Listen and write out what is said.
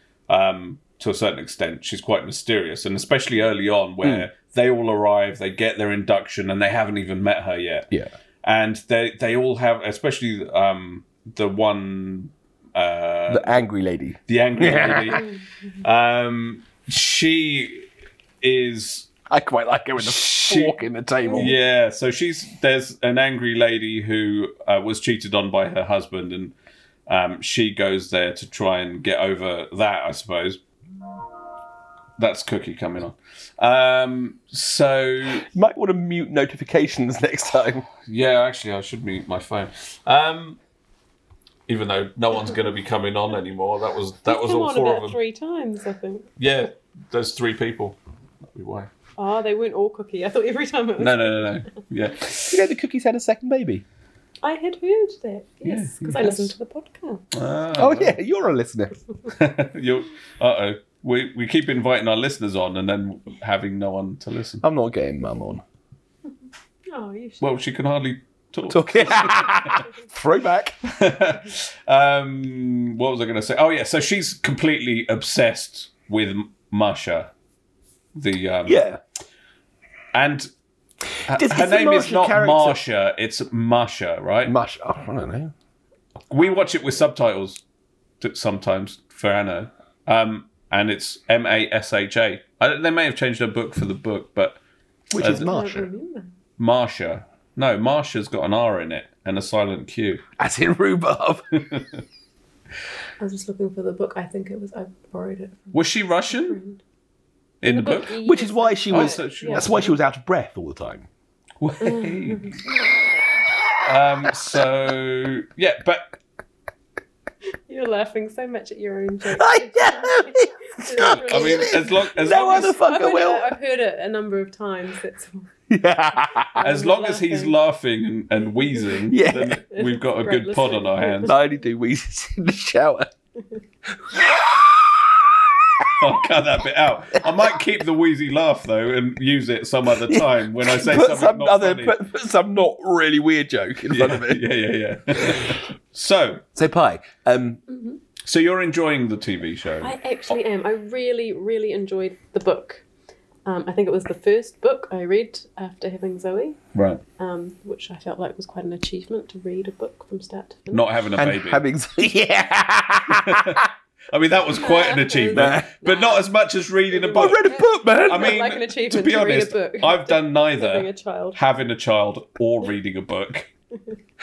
um to a certain extent she's quite mysterious and especially early on where they all arrive they get their induction and they haven't even met her yet Yeah. and they they all have especially um the one uh The angry lady. the angry lady um she is I quite like her with the She- fork in the table. yeah, so she's there's an angry lady who uh, was cheated on by her husband, and um, she goes there to try and get over that, I suppose. That's Cookie coming on. Um, so You might want to mute notifications next time. yeah, actually, I should mute my phone. Um, even though no one's going to be coming on anymore, that was that was come all on four about of them. three times, I think. Yeah, there's three people. That'd be why. Ah, they weren't all cookie. I thought every time it was. No, no, no, no. Yeah. You know, the cookies had a second baby. I had heard that. Yes, because I listened to the podcast. Oh, yeah, you're a listener. you uh oh. We we keep inviting our listeners on and then having no one to listen. I'm not getting mum on. Oh, you should. Well, she can hardly talk. Okay. Throwback. um, what was I going to say? Oh yeah, so she's completely obsessed with M- Masha. The um, Yeah. and her, Does- her is the name is Marsha not character- Marsha. It's Masha, right? Mush. Oh, I don't know. we watch it with subtitles t- sometimes for Anna, um, and it's M A S H A. I- They may have changed her book for the book, but Which Uh, is the- I don't Marsha. remember. Marsha. No, Marsha's got an R in it and a silent Q. As in rhubarb. I was just looking for the book. I think it was. I borrowed it from Was she a Russian friend. in the book? Which is why she Oh, was. so she- that's why she was out of breath all the time. um, so yeah, but You're laughing so much at your own joke. I know. I mean, as long as no long other I've as, fucker heard, will. it, I've heard it a number of times. That's all. Yeah. as long as he's laughing and, and wheezing, Yeah. then we've got a Great good pod on our listening. hands. I only do wheezes in the shower. I'll cut that bit out. I might keep the wheezy laugh though and use it some other time when I say Put something some not other, funny. put, put some not really weird joke in front of it. yeah, yeah, yeah. so, So pie. Um, so you're enjoying the TV show? I actually am. I really, really enjoyed the book. Um, I think it was the first book I read after having Zoe, right. um, which I felt like was quite an achievement to read a book from start to finish. Not having a and baby. having yeah. I mean, that was quite an Nah. achievement, Nah. but not as much as reading a I book. read a book, man. I mean, like an achievement to be to read a honest, book. I've done having a neither child. having a child or reading a book.